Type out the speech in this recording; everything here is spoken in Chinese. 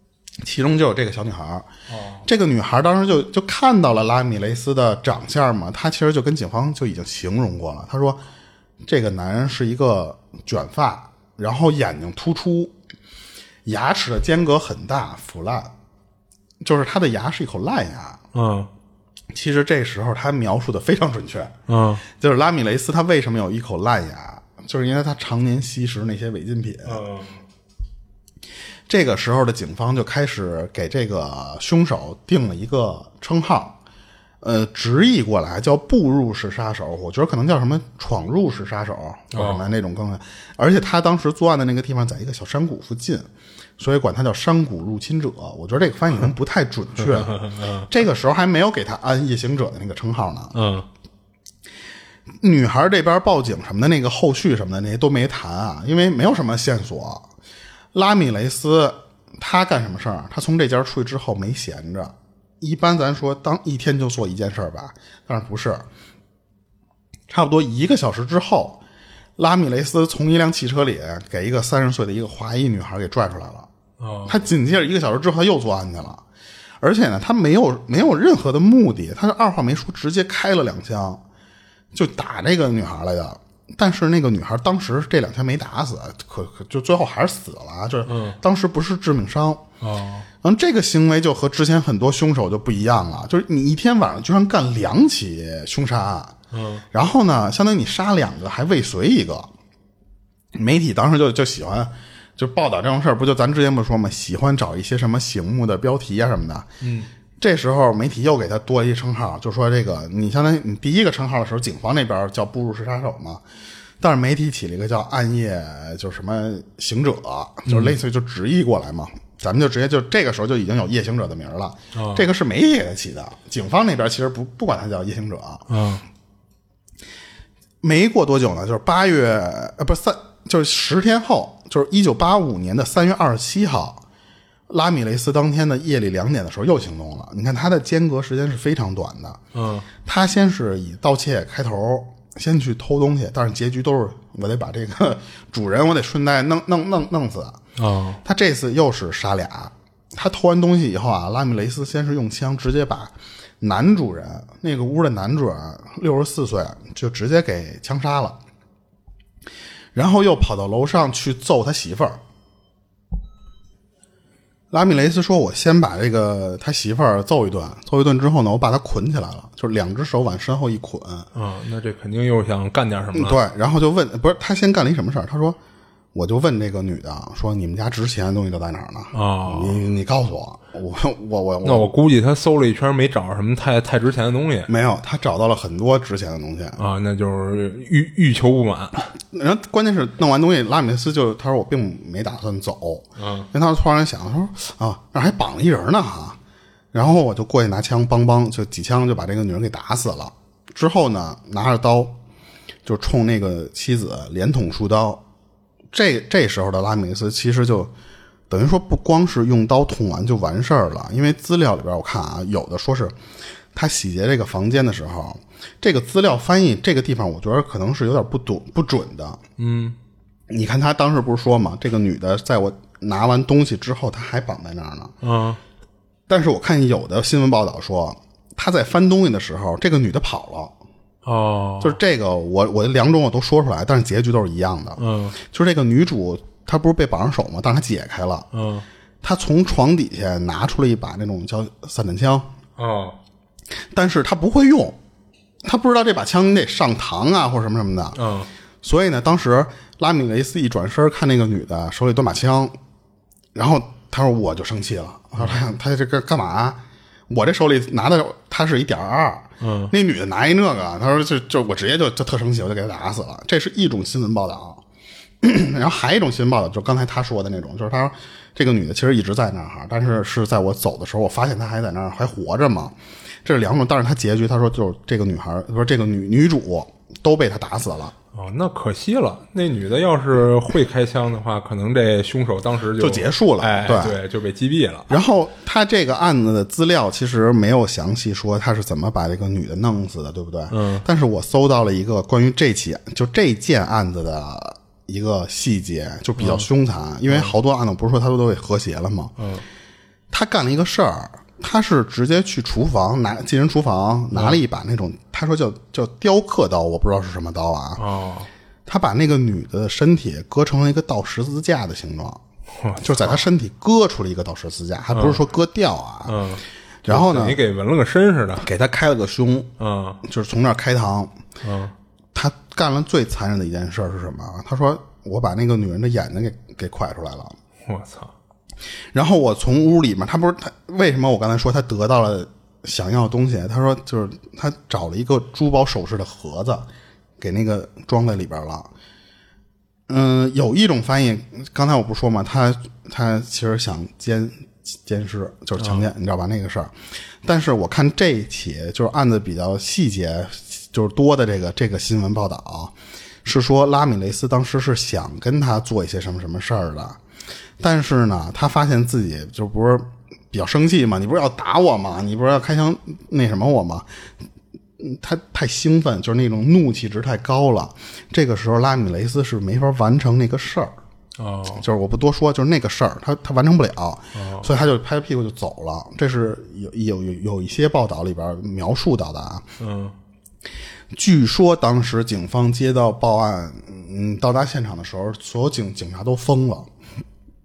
其中就有这个小女孩儿。这个女孩儿当时就就看到了拉米雷斯的长相嘛，她其实就跟警方就已经形容过了。她说，这个男人是一个卷发，然后眼睛突出，牙齿的间隔很大，腐烂，就是他的牙是一口烂牙。嗯，其实这时候他描述的非常准确，嗯，就是拉米雷斯他为什么有一口烂牙，就是因为他常年吸食那些违禁品。嗯，这个时候的警方就开始给这个凶手定了一个称号，呃，直译过来叫步入式杀手，我觉得可能叫什么闯入式杀手或者什么那种更，而且他当时作案的那个地方在一个小山谷附近，所以管他叫山谷入侵者。我觉得这个翻译可能不太准确，这个时候还没有给他安夜行者的那个称号呢。嗯，女孩这边报警什么的，那个后续什么的那些都没谈啊，因为没有什么线索。拉米雷斯他干什么事儿？他从这家出去之后没闲着。一般咱说当一天就做一件事儿吧，但是不是？差不多一个小时之后，拉米雷斯从一辆汽车里给一个三十岁的一个华裔女孩给拽出来了。哦他紧接着一个小时之后他又作案去了，而且呢，他没有没有任何的目的，他是二话没说直接开了两枪，就打这个女孩来的。但是那个女孩当时这两枪没打死，可可就最后还是死了啊，就是当时不是致命伤。哦，然后这个行为就和之前很多凶手就不一样了，就是你一天晚上居然干两起凶杀案，嗯，然后呢，相当于你杀两个还未遂一个，媒体当时就就喜欢就报道这种事儿，不就咱之前不说嘛，喜欢找一些什么醒目的标题啊什么的，嗯，这时候媒体又给他多一称号，就说这个你相当于你第一个称号的时候，警方那边叫步入式杀手嘛，但是媒体起了一个叫暗夜就是什么行者，啊就是类似于就直译过来嘛。咱们就直接就这个时候就已经有夜行者的名儿了，这个是媒体给他起的，警方那边其实不不管他叫夜行者。啊嗯，没过多久呢，就是八月呃不是三，就是十天后，就是一九八五年的三月二十七号，拉米雷斯当天的夜里两点的时候又行动了。你看他的间隔时间是非常短的，嗯，他先是以盗窃开头，先去偷东西，但是结局都是我得把这个 主人，我得顺带弄弄弄弄死。哦，他这次又是杀俩，他偷完东西以后啊，拉米雷斯先是用枪直接把男主人那个屋的男主人六十四岁就直接给枪杀了，然后又跑到楼上去揍他媳妇儿。拉米雷斯说：“我先把这个他媳妇儿揍一顿，揍一顿之后呢，我把他捆起来了，就是两只手往身后一捆。嗯，那这肯定又想干点什么了。对，然后就问，不是他先干了一什么事儿？他说，我就问这个女的说，你们家值钱的东西都在哪儿呢？哦你你告诉我，我我我那我估计他搜了一圈没找着什么太太值钱的东西没有，他找到了很多值钱的东西。啊，那就是欲欲求不满。然后关键是弄完东西，拉米雷斯就他说我并没打算走，嗯，因为他突然想，他说啊那儿还绑了一人呢哈，然后我就过去拿枪，梆梆就几枪就把这个女人给打死了。之后呢，拿着刀就冲那个妻子连捅数刀。这这时候的拉米雷斯其实就等于说不光是用刀捅完就完事儿了，因为资料里边我看啊，有的说是他洗劫这个房间的时候，这个资料翻译这个地方，我觉得可能是有点不准不准的。嗯，你看他当时不是说嘛，这个女的在我拿完东西之后，她还绑在那儿呢。啊，但是我看有的新闻报道说，她在翻东西的时候，这个女的跑了。哦，就是这个我，我这两种我都说出来，但是结局都是一样的。嗯就是这个女主，她不是被绑上手吗？但是她解开了，嗯她从床底下拿出了一把那种叫散弹枪，哦但是她不会用，她不知道这把枪你得上膛啊或者什么什么的。嗯所以呢，当时拉米雷斯一转身看那个女的手里端把枪，然后他说我就生气了，我说他想他这个干嘛？啊我这手里拿的他是一点二，嗯，那女的拿一那个，他说就就我直接就就特生气，我就给他打死了。这是一种新闻报道， 然后还有一种新闻报道，就刚才他说的那种，就是他说这个女的其实一直在那儿哈，但是是在我走的时候，我发现她还在那儿还活着嘛。这是两种，但是他结局他说就是这个女孩，不是这个女女主都被他打死了。哦，那可惜了。那女的要是会开枪的话，可能这凶手当时就就结束了哎，对对，就被击毙了。然后他这个案子的资料其实没有详细说他是怎么把这个女的弄死的，对不对？嗯。但是我搜到了一个关于这起就这件案子的一个细节，就比较凶残，因为好多案子不是说他都得和谐了吗？嗯。他干了一个事儿，他是直接去厨房拿进人厨房拿了一把那种、他说叫叫雕刻刀，我不知道是什么刀啊。哦，他把那个女的身体割成了一个倒十字架的形状。我就是在他身体割出了一个倒十字架，还不是说割掉啊。嗯，然后呢你，给纹了个身似的。给他开了个胸，嗯就是从那儿开膛。嗯，他干了最残忍的一件事儿是什么啊？他说：“我把那个女人的眼睛给给蒯出来了。我操，”然后我从屋里面，他不是他为什么我刚才说他得到了想要的东西？他说就是他找了一个珠宝首饰的盒子，给那个装在里边了。嗯，有一种翻译，刚才我不说嘛，他他其实想奸奸尸，就是强奸，你知道吧？那个事儿。但是我看这一起就是案子比较细节就是多的这个这个新闻报道、是说拉米雷斯当时是想跟他做一些什么什么事儿的，但是呢，他发现自己就不是比较生气嘛，你不是要打我吗？你不是要开枪那什么我吗？嗯他太兴奋，就是那种怒气值太高了。这个时候，拉米雷斯是没法完成那个事儿，哦就是我不多说，就是那个事儿，他他完成不了，所以他就拍着屁股就走了。这是有有有有一些报道里边描述到的啊。嗯据说当时警方接到报案，嗯，到达现场的时候，所有警警察都疯了，